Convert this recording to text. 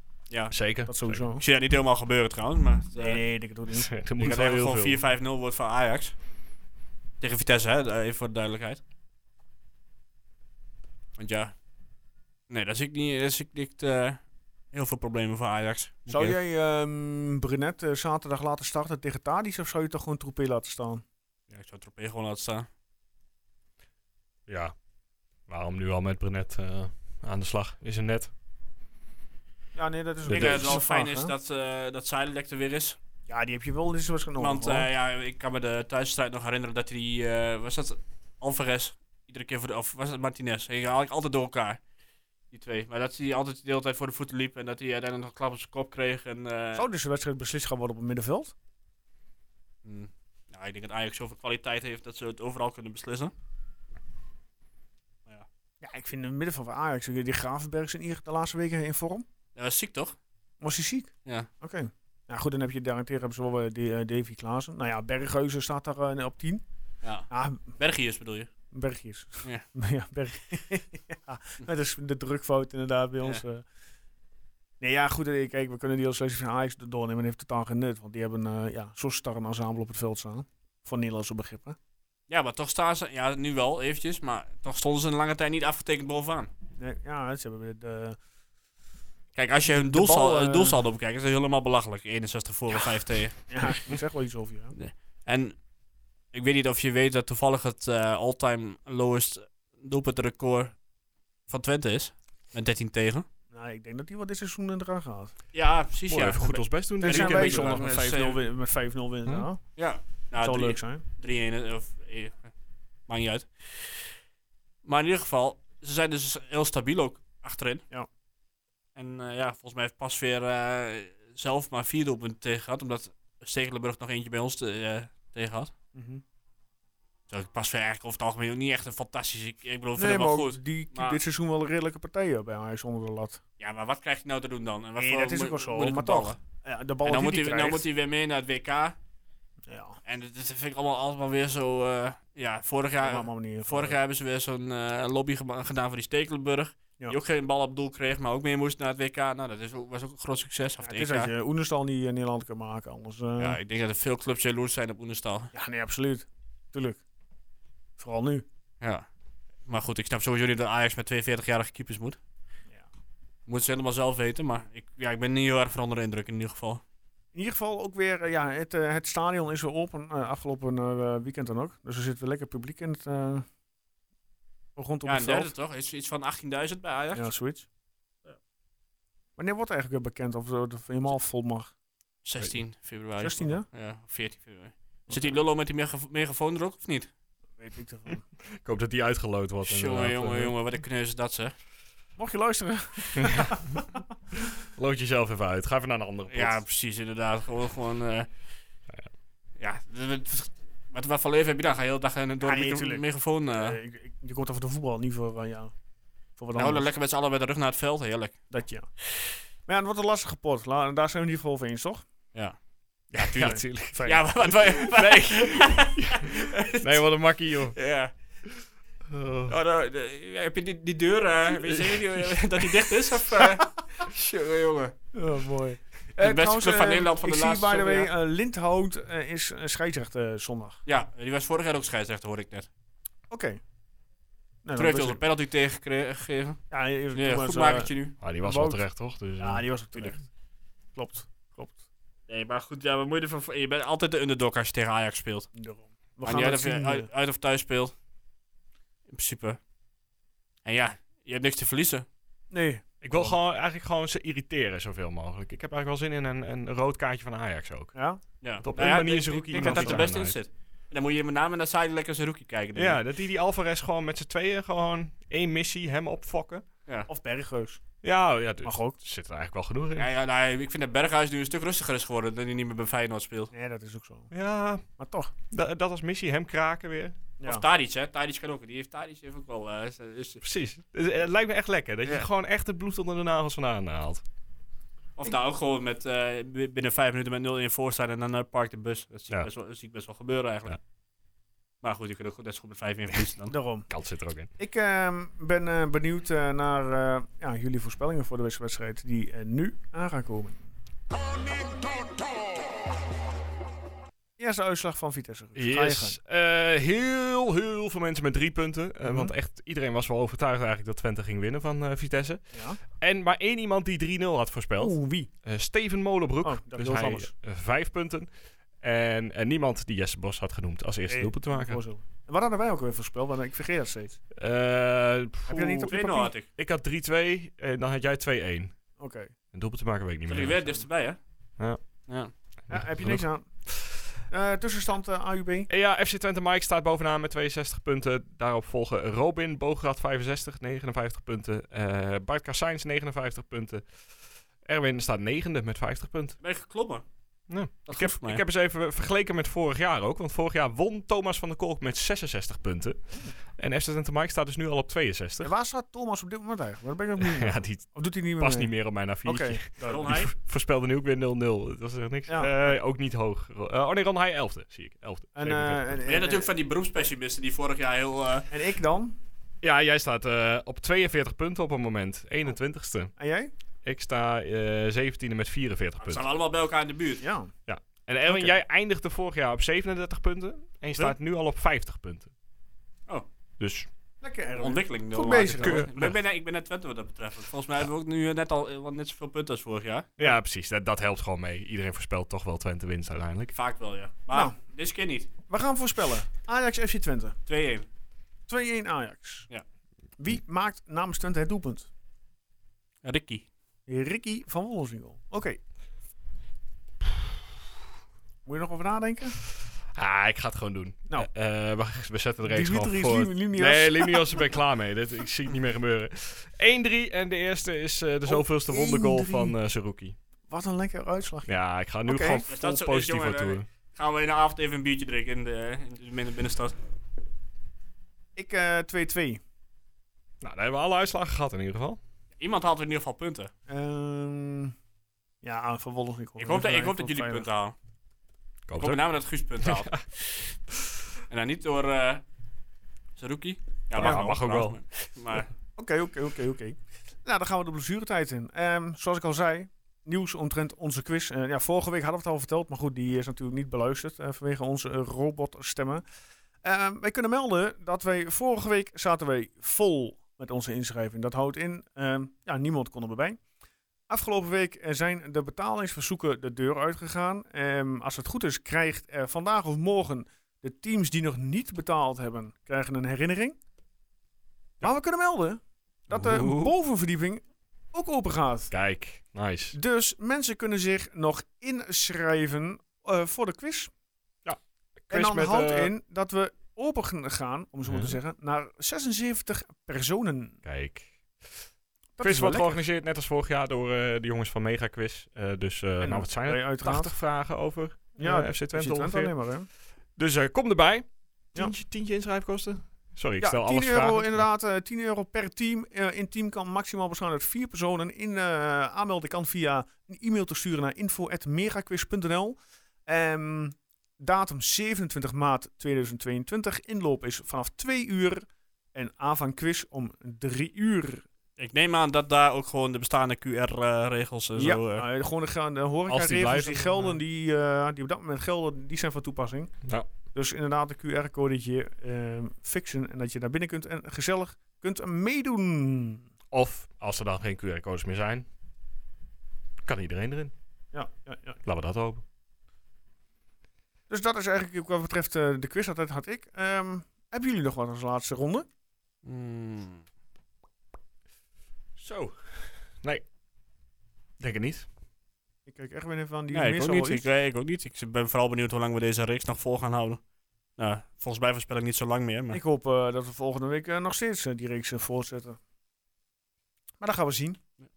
Ja. Zeker. Dat sowieso. Ik zie dat niet helemaal gebeuren trouwens. Maar het, eh, Nee, nee, ik doe het niet. Zeker. Er ik moet had wel eigenlijk heel veel. gewoon 4-5-0 wordt van Ajax. Tegen Vitesse, hè, eh, even voor de duidelijkheid. Want ja. Nee, daar zie ik niet, daar zie ik niet eh, heel veel problemen voor Ajax. Moet Zou ik jij ehm Brenet eh, zaterdag laten starten tegen Tadis of zou je toch gewoon Troepé laten staan? Ja, ik zou Tropee gewoon laten staan. Ja. Waarom nu al met Brenet eh, aan de slag? Is een net. Ja, nee, dat is Ik Ik denk denk dat dat het wel een vraag, fijn is hè? dat, eh dat Zijdelijk er weer is. Ja, die heb je wel eens wat genomen. Want eh, ja, ik kan me de thuisstrijd nog herinneren dat hij die... eh, was dat Alvarez? Iedere keer voor de... Of was dat Martinez? Ik haal ik altijd door elkaar. Die twee. Maar dat hij altijd de hele tijd voor de voeten liep. En dat hij uiteindelijk nog een klap op zijn kop kreeg. En, eh, zou dus de wedstrijd beslist gaan worden op het middenveld? hm. nou, ik denk dat Ajax zoveel kwaliteit heeft dat ze het overal kunnen beslissen. Ja, ik vind het middenveld van Ajax, die Gravenberg zijn hier de laatste weken in vorm. Dat was ziek, toch? Was hij ziek? Ja. Oké. Ja, goed, dan heb je daarentegen hebben ze wel eh, die, eh, Davy Klaassen. Nou ja, Berghuizen staat daar eh, op 10. ja. Ja, Bergiers bedoel je? Bergjes. Ja. ja, berg. ja, dat is de drukfout inderdaad bij Ja. ons. eh. Nee, ja, goed. eh, Kijk, we kunnen die als selectie van Ajax doornemen. Dat heeft totaal geen nut. Want die hebben eh, ja, zo'n star een ensemble op het veld staan. Voor Nederlandse begrippen. Ja, maar toch staan ze... Ja, nu wel, eventjes. Maar toch stonden ze een lange tijd niet afgetekend bovenaan. Nee, ja, ze hebben de... Kijk, als je hun doelsal, bal, eh, eh, doelsaldo bekijkt, is het helemaal belachelijk. 61 voor en 5 tegen. ja, ik zeg wel iets over je. hè. En ik weet niet of je weet dat toevallig het eh, all-time lowest doelpuntrecord van Twente is. Met 13 tegen. Nou, ik denk dat die wel dit seizoen in de gang gaat. Ja, precies. Mooi, ja. even goed ons best doen. Dan dit zijn denk wij weekend. dat zondag we met 5-0 met zeven- winnen. Met 5-0 winnen Hm? ja. Ja, Dat nou, zou drie- leuk zijn. 3-1. Of, eh, maakt niet uit. Maar in ieder geval, ze zijn dus heel stabiel ook achterin. Ja. En eh, ja, volgens mij heeft Pasveer eh, zelf maar vier doelpunten tegen gehad. Omdat Stekelenburg nog eentje bij ons te- eh, tegen had. Mhm. Terwijl ik Pasveer eigenlijk over het algemeen ook niet echt een fantastische... Ik, ik bedoel, ik Nee, vind hem maar wel ook goed. die keept Maar- dit seizoen wel redelijke partijen bij Ajax onder de lat. Ja, maar wat krijgt hij nou te doen dan? En wat Nee, voor dat is mo- ook wel zo, moeilijke maar toch. ballen? Ja, de bal die En dan moet, die hij, dan moet krijgt. hij weer mee naar het WK. Ja, En dat dat vind ik allemaal allemaal weer zo... eh, ja, vorig op een jaar, andere manier. vorig jaar hebben ze weer zo'n eh, lobby gema- gedaan voor die Stekelenburg. Ja. Die ook geen bal op doel kreeg, maar ook mee moest naar het WK. Nou, dat is ook, was ook een groot succes. Of Ja, het het is EK. dat je Oenestal niet in Nederland kan maken, anders... eh, Ja, ja. ik denk dat er veel clubs jaloers zijn op Oenestal. nee, absoluut. Tuurlijk. Vooral nu. Ja. Maar goed, ik snap sowieso niet dat Ajax met 42-jarige keepers moet. Ja. Moeten ze helemaal zelf weten, maar ik, ja, ik ben niet heel erg van onder de indruk in ieder geval. In ieder geval ook weer, eh, ja, het, eh, het stadion is weer open, eh, afgelopen eh, weekend dan ook. Dus er zit weer lekker publiek in het, eh, rondom ja, het een derde veld. toch? Iets, iets van 18.000 bij Ajax. Ja, zoiets. Wanneer wordt eigenlijk weer bekend of eh, het of het helemaal vol mag? 16 februari. 16, hè? Ja, 14 februari. Zit die lullo met die megafo- megafoon er ook, of niet? Weet ik ervan. Ik hoop dat die uitgeloot wordt. Jongen, inderdaad. jongen, Eh, jongen, wat een kneus is dat, zeg. Mocht je luisteren? Loot jezelf even uit. Ga even naar een andere pot. Ja, precies, inderdaad. Gewoon, gewoon... eh, ja, d- d- wat, wat voor leven heb je dan? Ga je de hele dag eh, door Ja, een nee, micro- tuurlijk. megafoon... eh, Eh, ik, ik, je komt over de voetbal, niet voor, eh, ja, Voor wat Nou, dan anders. lekker met z'n allen met de rug naar het veld. Heerlijk. Dat ja. Maar ja, het wordt een lastige pot. La- daar zijn we in ieder geval over eens, toch? Ja. Ja, tuurlijk. natuurlijk. Fijn. Ja, maar wat wij... Nee, wat een makkie, joh. Ja. Oh, nou, de- ja, heb je die, die deur, eh, weet je zeker die- eh, dat die dicht is? Of, eh? Tjonge, jongen. Oh, mooi. De beste club van Nederland van ik de zie, laatste by the way, zoveel eh, Lindhout eh, is eh, scheidsrechter zondag. Ja, die was vorig jaar ook scheidsrechter, hoor ik net. Oké. Nou, Terug heeft dat ons was- een penalty tegengegeven. Ja, even, Ja, eh, goed makertje nu. Maar Ah, die was wel Wout. terecht, toch? Dus, eh, ja, die was op terecht. Klopt. Klopt. Nee, maar goed, ja, wat moet je, ervan, v- je bent altijd de underdog als je tegen Ajax speelt. Daarom. We Maar gaan niet dat uit, of je zien. uit, eh. uit of thuis speelt. In principe. En ja, je hebt niks te verliezen. Nee. Ik wil gewoon, eigenlijk gewoon ze irriteren zoveel mogelijk. Ik heb eigenlijk wel zin in een, een rood kaartje van Ajax ook. Ja? Ja. op Nou één ja, manier ik- is Rookie Ik denk dat nog dat er iets best in aan zit. En dan moet je met name naar Zuidelijk en zijn Rookie kijken. denk Ja, ik. dat die, die Alvarez gewoon met z'n tweeën gewoon één missie hem opfokken. Of Bergheus. Ja, oh ja d- Mag ook. zit er eigenlijk wel genoeg in. Ja, Ja, ja nou, ik vind dat Berghuis nu een stuk rustiger is geworden. Dat hij niet meer bij Feyenoord speelt. Nee, dat is ook zo. Maar toch. da- dat als missie, hem kraken weer. Ja. Of Tadic, hè. Tadic kan ook. Die heeft Tadic heeft ook wel... eh, is- is- Precies. Dus, eh, het lijkt me echt lekker dat je Ja. gewoon echt het bloed onder de nagels vandaan eh, haalt. of daar ook gewoon met, eh, b- binnen vijf minuten met 0-1 voor staan en dan eh, parkt de bus. Dat zie, ik Ja. best wel, dat zie ik best wel gebeuren eigenlijk. Maar goed, je kunt ook net zo goed met 5-1 verliezen dan. Daarom. Kant zit er ook in. Ik ehm, ben eh, benieuwd eh, naar eh, ja, jullie voorspellingen voor de wedstrijd die eh, nu aan gaan komen. Eerste uitslag van Vitesse. Ruud. Ga je gang. Yes. Eh, heel, heel veel mensen met drie punten. Eh, Mhm. Want echt iedereen was wel overtuigd eigenlijk dat Twente ging winnen van eh, Vitesse. Ja? En maar één iemand die 3-0 had voorspeld. Oeh, wie? Eh, Steven Molenbroek. Oh, dat dus is hij anders. eh, vijf punten. En, en niemand die Jesse Bos had genoemd als eerste Nee, doelpunt te maken. voorzorg. En Wat hadden wij ook weer voorspeld? Want ik vergeet dat steeds. Eh, Heb je dat niet op je 2-0 papier? had ik. Ik had 3-2 en dan had jij 2-1. Oké. Een doelpunt te maken weet ik niet Dat ik meer. weer dichterbij, hè? Ja. ja. Ja, heb je niks aan? Eh, tussenstand eh, AUB. Eh, Ja, FC Twente Mike staat bovenaan met 62 punten. Daarop volgen Robin Bograd 65, 59 punten. Eh Bart Kassijns 59 punten. Erwin staat negende met 50 punten. Ben je geklommen? Ja. Dat Ik heb, mij. ik heb eens even vergeleken met vorig jaar ook. Want vorig jaar won Thomas van der Kolk met 66 punten. En FC Twente Mike staat dus nu al op 62. En waar staat Thomas op dit moment eigenlijk? Waar ben ik ook niet Ja, die Of doet hij niet meer past mee? niet meer op mijn A4'tje. Oké. Ron Die Heij? vo- voorspelde nu ook weer 0-0. Dat was echt niks. Ja. Eh, ook niet hoog. Ro- eh, oh nee, Ron Heij 11e, zie ik. 11e. En, eh, 47. en, en, Ben jij natuurlijk van die beroepspessimisten die vorig jaar heel... eh, en ik dan? ja, jij staat eh, op 42 punten op het moment. 21ste. En jij? Ik sta eh 17e met 44 we punten. staan allemaal bij elkaar in de buurt. Ja. En Erwin, Oké. jij eindigde vorig jaar op 37 punten. En je staat nu al op 50 punten. Oh. Dus Lekker. Erwin. Ontwikkeling. wil Goed maken bezig, trouwens. hoor. Maar Ik ben, ik ben net Twente wat dat betreft. Want Volgens mij hebben we ook nu eh, net al eh, wat net zoveel punten als vorig jaar. ja, precies. Dat, dat helpt gewoon mee. Iedereen voorspelt toch wel Twente winst uiteindelijk. Vaak wel, ja. Maar Nou. deze keer niet. 2-1. We gaan voorspellen. Ajax FC Twente. 2-1 Ajax. Ja. Wie maakt namens Twente het doelpunt? Ricky. Ricky van Wollensingel. Oké. Moet je nog over nadenken? Ah, ik ga het gewoon doen. Nou. Eh, eh, we, we zetten de reeks Die gewoon Dimitri's voor. Lim- Limnios. Nee, Linios, ik ben klaar mee. Dit, ik zie het niet meer gebeuren. 1-3 en de eerste is Oh, eh, de zoveelste ronde goal 1-3. van eh Saruki. Wat een lekker uitslag. Ja, ik ga nu Oké. gewoon Is Dus dat vol zo- is, positief jongen, aan toe. Gaan we in de avond even een biertje drinken in de, in de binnen- binnenstad. Ik eh, 2-2. Nou, daar hebben we alle uitslagen gehad in ieder geval. Iemand haalt in ieder geval punten. Ehm, ja, van Wollensingel. Ik hoop, dat, ik hoop dat Veilig. jullie punten halen. Ik Ik hoop hoop met het. name dat Guus punten haalt. En dan niet door eh Saruki. Ja, Ja, mag ook wel. Maar Oké, oké, oké, oké. Nou, dan gaan we de blessuretijd in. Ehm, zoals ik al zei, nieuws omtrent onze quiz. Eh, ja, vorige week hadden we het al verteld, maar goed, die is natuurlijk niet beluisterd eh, vanwege onze eh, robotstemmen. Ehm, wij kunnen melden dat wij vorige week zaten wij vol met onze inschrijving. Dat houdt in, ehm, ja, niemand kon er bij. Afgelopen week eh, zijn de betalingsverzoeken de deur uitgegaan. Ehm, als het goed is, krijgt eh, vandaag of morgen de teams die nog niet betaald hebben, krijgen een herinnering. Maar we kunnen melden dat de Oeh. bovenverdieping ook open gaat. Kijk, nice. Dus mensen kunnen zich nog inschrijven eh, voor de quiz. en dan houdt eh, Mhm. in dat we open gaan- gaan, om het zo maar te Ja. zeggen, naar 76 personen. Kijk. Dat quiz is wel wordt lekker. georganiseerd, net als vorig jaar, door eh, de jongens van Mega Quiz. Eh, dus, eh, nou, wat zijn wij er? uiteraard. 80 vragen over Ja, ja, FC Twente Twente ongeveer. alleen maar, hè? Dus eh, kom erbij. Ja. Tientje, tientje inschrijfkosten. Sorry, ik Ja, stel 10 alles euro vragen. inderdaad, eh 10 euro per team. Eh, in team kan maximaal bestaan uit vier personen. In, eh, aanmelden kan via een e-mail te sturen naar info.megaquiz.nl. Ehm, datum 27 maart 2022. Inloop is vanaf 2 uur en aanvang quiz om 3 uur. Ik neem aan dat daar ook gewoon de bestaande QR-regels en ja, zo... eh, eh, gewoon de, ge- de Als die horecaregels blijven, die gelden, eh. die, eh, die op dat moment gelden, die zijn van toepassing. Ja. Dus inderdaad, de QR-code dat je ehm, fixen en dat je naar binnen kunt en gezellig kunt meedoen. Of als er dan geen QR-codes meer zijn, kan iedereen erin. Ja, ja, ja. Laten we dat hopen. Dus dat is eigenlijk ook wat betreft eh, de quiz. Dat had ik. Ehm, hebben jullie nog wat als laatste ronde? hmm. Zo. Nee. Denk het niet. Ik kijk echt weer even aan die Nee, ik ook, meestal niet. wel Ik, iets. nee, ik ook niet. Ik ben vooral benieuwd hoe lang we deze reeks nog vol gaan houden. Nou, volgens mij voorspel ik niet zo lang meer. Maar... Ik hoop eh, dat we volgende week eh, nog steeds eh, die reeks eh, voortzetten. Maar dat gaan we zien.